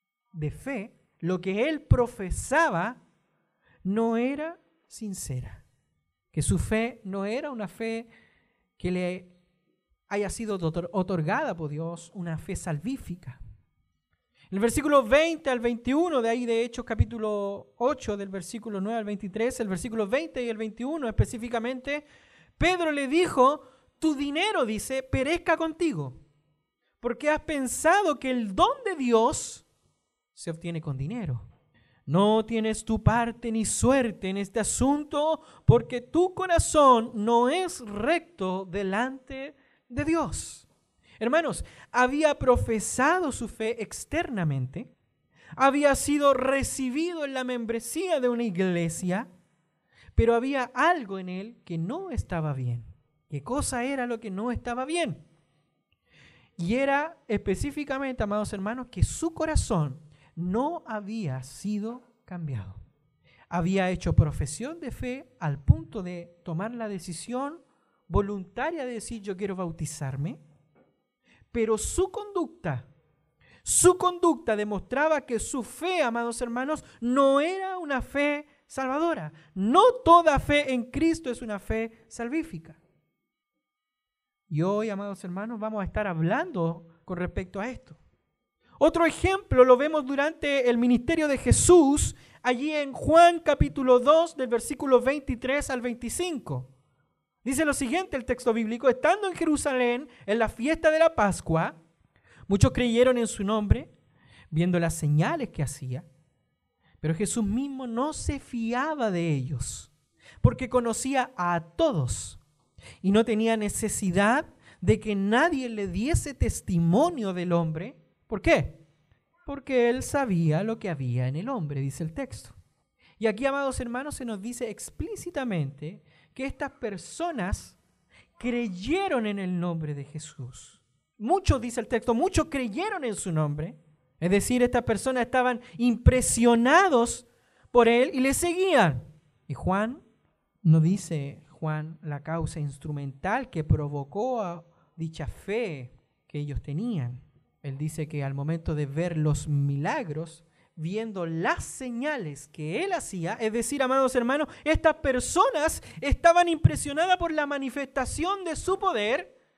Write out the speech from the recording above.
de fe, lo que él profesaba, no era sincera. Que su fe no era una fe que le haya sido otorgada por Dios una fe salvífica. En el versículo 20 al 21, de ahí de Hechos capítulo 8, del versículo 9 al 23, el versículo 20 y el 21 específicamente, Pedro le dijo, tu dinero, dice, perezca contigo, porque has pensado que el don de Dios se obtiene con dinero. No tienes tu parte ni suerte en este asunto, porque tu corazón no es recto delante de Dios. Hermanos, había profesado su fe externamente, había sido recibido en la membresía de una iglesia, pero había algo en él que no estaba bien. ¿Qué cosa era lo que no estaba bien? Y era específicamente, amados hermanos, que su corazón no había sido cambiado. Había hecho profesión de fe al punto de tomar la decisión voluntaria de decir yo quiero bautizarme, pero su conducta, su conducta demostraba que su fe, amados hermanos, no era una fe salvadora. No toda fe en Cristo es una fe salvífica. Y hoy, amados hermanos, vamos a estar hablando con respecto a esto. Otro ejemplo lo vemos durante el ministerio de Jesús, allí en Juan capítulo 2, del versículo 23 al 25. Dice lo siguiente el texto bíblico, estando en Jerusalén en la fiesta de la Pascua, muchos creyeron en su nombre, viendo las señales que hacía, pero Jesús mismo no se fiaba de ellos, porque conocía a todos y no tenía necesidad de que nadie le diese testimonio del hombre. ¿Por qué? Porque él sabía lo que había en el hombre, dice el texto. Y aquí, amados hermanos, se nos dice explícitamente que estas personas creyeron en el nombre de Jesús. Muchos, dice el texto, muchos creyeron en su nombre. Es decir, estas personas estaban impresionados por él y le seguían. Y Juan no dice Juan la causa instrumental que provocó a dicha fe que ellos tenían. Él dice que al momento de ver los milagros, viendo las señales que él hacía, es decir, amados hermanos, estas personas estaban impresionadas por la manifestación de su poder,